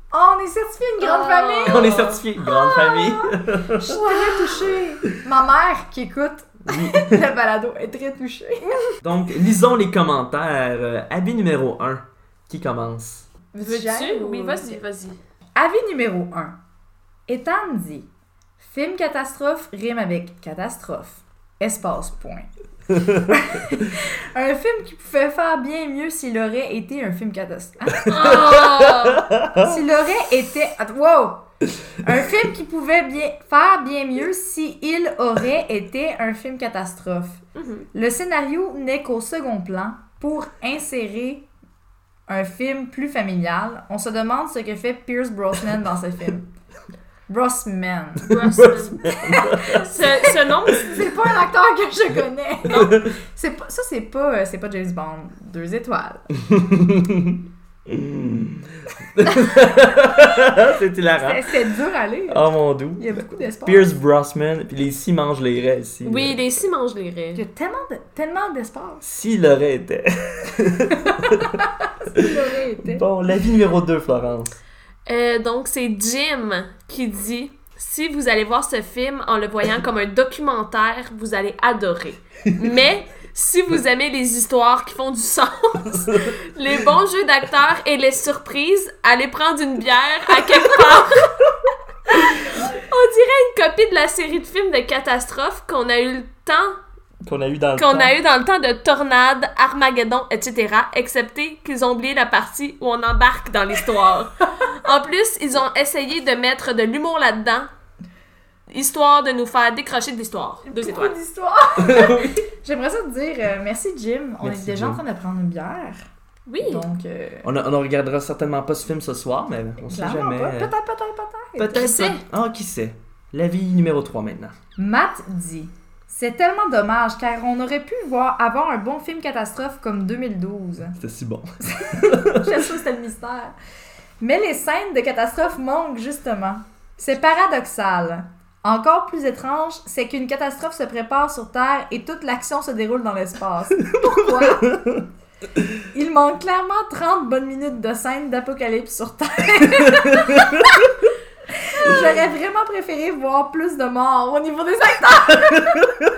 Oh, on est certifié une grande Oh. famille On est certifié grande famille. Je suis très touchée. Ma mère qui écoute le balado est très touchée. Donc, lisons les commentaires. Euh, Avis numéro 1. Qui commence? Veux-tu? Oui, vas-y, vas-y. Avis numéro 1. Ethan dit Film catastrophe rime avec catastrophe. Espace point. un film qui pouvait faire bien mieux s'il aurait été un film catastrophe. Oh! S'il aurait été. att- Wow! Un film qui pouvait bien faire bien mieux s'il aurait été un film catastrophe. Mhm. Le scénario n'est qu'au second plan pour insérer un film plus familial. On se demande ce que fait Pierce Brosnan dans ce film. Brosnan. Brosnan. ce, ce nom me dit- C'est pas un acteur que je connais. C'est pas- ça, c'est pas, euh, c'est pas James Bond. Deux étoiles. c'est hilarant. C'est- C'est dur à lire. Oh mon doux. Il y a beaucoup d'espoir. Hein? Pierce Brosnan, puis les six mangent les raies ici. Oui, les six mangent les raies. Il y a tellement, de, tellement d'espace. S'il aurait été. Il aurait été. Bon, l'avis numéro 2, Florence. Euh, donc, c'est Jim qui dit Si vous allez voir ce film en le voyant comme un documentaire, vous allez adorer. Mais si vous aimez les histoires qui font du sens, les bons jeux d'acteurs et les surprises, allez prendre une bière à quelque part. On dirait une copie de la série de films de catastrophes qu'on a eu le temps Qu'on a eu dans le qu'on temps. a eu dans le temps de Tornade, Armageddon, etc., excepté qu'ils ont oublié la partie où on embarque dans l'histoire. en plus, ils ont essayé de mettre de l'humour là-dedans, histoire de nous faire décrocher de l'histoire. Deux Beaucoup étoiles. d'histoires. Oui. J'aimerais ça te dire euh, merci, Jim. On Merci, est déjà en Jim. train de prendre une bière. Oui, Donc, euh, On, a- on ne regardera certainement pas ce film ce soir, mais on sait clairement jamais. euh, pas. Peut-être, peut-être, peut-être. Peut-être. Qui sait? Ah, qui sait? L'avis numéro 3 maintenant. Matt dit C'est tellement dommage car on aurait pu voir avoir un bon film catastrophe comme 2012. C'était si bon. J'aime ça, c'était le mystère. Mais les scènes de catastrophe manquent justement. C'est paradoxal. Encore plus étrange, c'est qu'une catastrophe se prépare sur Terre et toute l'action se déroule dans l'espace. Pourquoi Il manque clairement 30 bonnes minutes de scènes d'apocalypse sur Terre. J'aurais vraiment préféré voir plus de morts au niveau des acteurs.